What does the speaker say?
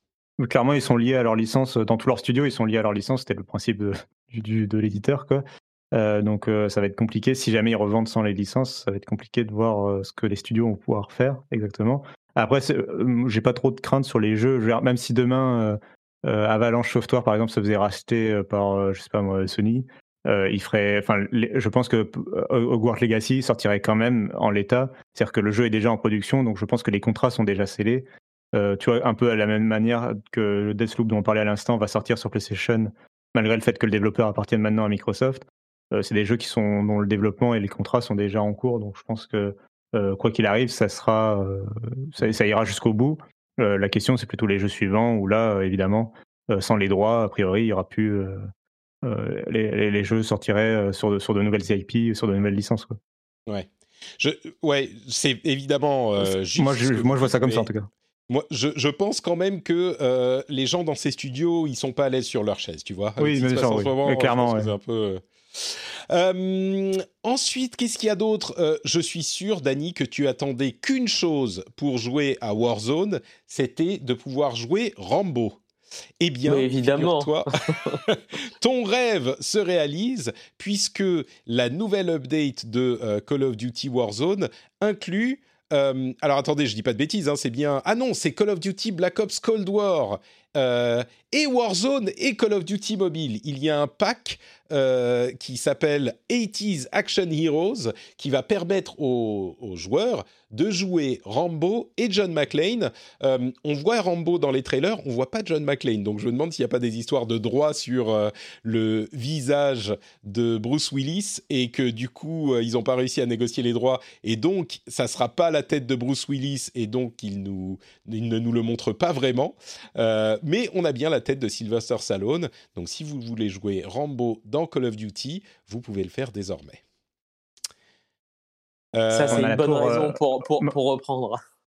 Clairement, ils sont liés à leur licence. Dans tous leurs studios, ils sont liés à leur licence. C'était le principe de, du, de l'éditeur, quoi. donc ça va être compliqué. Si jamais ils revendent sans les licences, ça va être compliqué de voir ce que les studios vont pouvoir faire exactement. Après, euh, j'ai pas trop de crainte sur les jeux. Même si demain euh, euh, Avalanche Software, par exemple, se faisait racheter par, je sais pas moi, Sony, il ferait. Enfin, je pense que Hogwarts Legacy sortirait quand même en l'état. C'est-à-dire que le jeu est déjà en production, donc je pense que les contrats sont déjà scellés. tu vois, un peu à la même manière que le Deathloop dont on parlait à l'instant va sortir sur PlayStation, malgré le fait que le développeur appartienne maintenant à Microsoft. c'est des jeux qui sont dont le développement et les contrats sont déjà en cours, donc je pense que quoi qu'il arrive, ça sera, euh, ça, ira jusqu'au bout. Euh, la question, c'est plutôt les jeux suivants où là, évidemment, sans les droits, a priori, il y aura plus. Les, jeux sortiraient sur de, sur de nouvelles IP, sur de nouvelles licences. Quoi. Ouais. Je, ouais, c'est évidemment. moi, je, moi, je vois ça comme ça en tout cas. Moi, je, je, pense quand même que les gens dans ces studios, ils sont pas à l'aise sur leur chaise, tu vois. Oui, mais, clairement. C'est un peu. Euh, ensuite, qu'est-ce qu'il y a d'autre? Euh, Je suis sûr, Dany, que tu attendais qu'une chose pour jouer à Warzone, c'était de pouvoir jouer Rambo. Eh bien, évidemment, toi, ton rêve se réalise puisque la nouvelle update de euh, Call of Duty Warzone inclut alors attendez, je dis pas de bêtises, hein, c'est bien. Ah non, c'est Call of Duty Black Ops Cold War et Warzone et Call of Duty Mobile. Il y a un pack euh, qui s'appelle 80s Action Heroes, qui va permettre aux, joueurs de jouer Rambo et John McClane. Euh, on voit Rambo dans les trailers, on voit pas John McClane. Donc je me demande s'il n'y a pas des histoires de droit sur euh, le visage de Bruce Willis et que du coup ils n'ont pas réussi à négocier les droits et donc ça sera pas la tête de Bruce Willis et donc il, nous, il ne nous le montre pas vraiment. Mais on a bien la tête de Sylvester Stallone. Donc si vous voulez jouer Rambo dans Call of Duty, vous pouvez le faire désormais. Euh, Ça, c'est une bonne raison euh, pour, pour, pour reprendre.